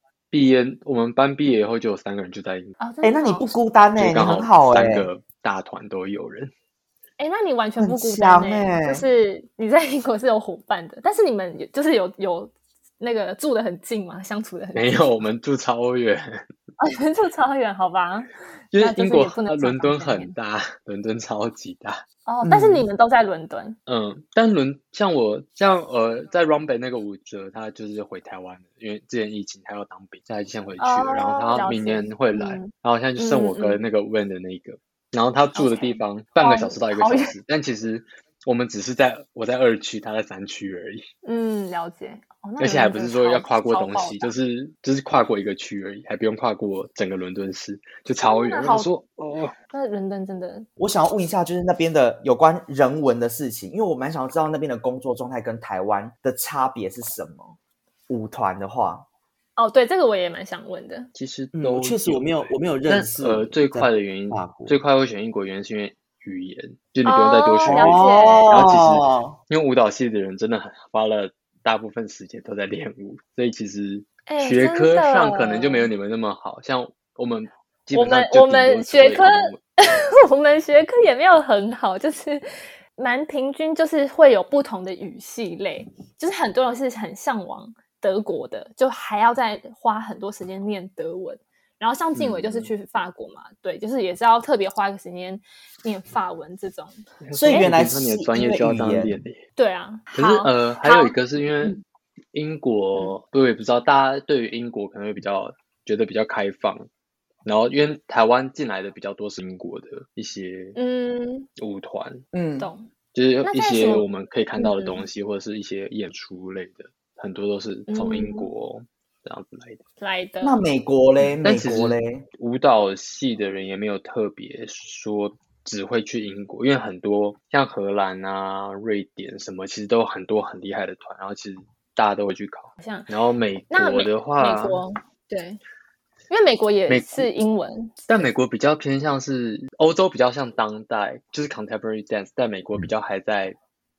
毕业，我们班毕业以后就有三个人就在英国，哦。真哎、的那你哦不孤单哎、就你刚很好哎、欸三个大团都有人。哎、那你完全很不孤单强欸欸就是你在英国是有伙伴的，但是你们有就是有有那个住的很近嘛，相处的很近没有，我们住超远，啊， 你们住超远，好吧？因那为就是英国也不能呃伦常常敦见面很大，伦敦超级大。哦，但是嗯你们都在伦敦，嗯，但伦像我像呃，在 r u m b a 那个舞者，他就是回台湾了，因为之前疫情他要当兵，他已经先回去了，然哦后他了明解年会来，嗯然后现在就嗯剩我嗯跟那个 Wen 的那个，然后他住的 OK 地方半个哦小时到一个好小远时，但其实我们只是在我在二区，他在三区而已，嗯，了解。哦、那而你且们还真不的是说超要跨过超东爆西，炸就是就是跨过一个区而已，还不用跨过整个伦敦市，就超天远。哪我好想说哦，那伦敦真的我想要问一下，就是那边的有关人文的事情，因为我蛮想知道那边的工作状态跟台湾的差别是什么。舞团的话，哦，对，这个我也蛮想问的。其实嗯都确实我没有欸我没有认但识呃，最在快的原因法国，最快会选英国原因是因为语言，就你不用再多学哦语了言。解然后其实哦因为舞蹈系的人真的很花了大部分时间都在练舞，所以其实哎学真科上可能的就没有你们那么好。像我们基我本上们就我顶多们只会学科英文 我们学科也没有很好，就是蛮平均，就是会有不同的语系类，就是很多人是很向往德国的，就还要再花很多时间念德文。然后像静伟就是嗯去法国嘛，对，就是也是要特别花个时间念法文这种。 所以原来比如说你的是专因业为就要语这样言练的耶。对啊，可好，是呃，还有好一个是因为嗯英国，我也不知道，大家对于英国可能会比较觉得比较开放，然后因为台湾进来的比较多是英国的一些嗯，舞团，嗯，懂，就是那一在什些么我们可以看到的嗯东西，或者是一些演出类的，很多都是从英嗯国这样子来的。来的。那美国嘞，嗯但美其国实嘞，舞蹈系的人也没有特别说只会去英国，因为很多像荷兰啊、瑞典什么，其实都有很多很厉害的团，然后其实大家都会去考。像然后美那国美的话，美国对，因为美国也啊美是英文，但美国比较偏向是欧洲比较像当代，就是 contemporary dance，但美国比较还在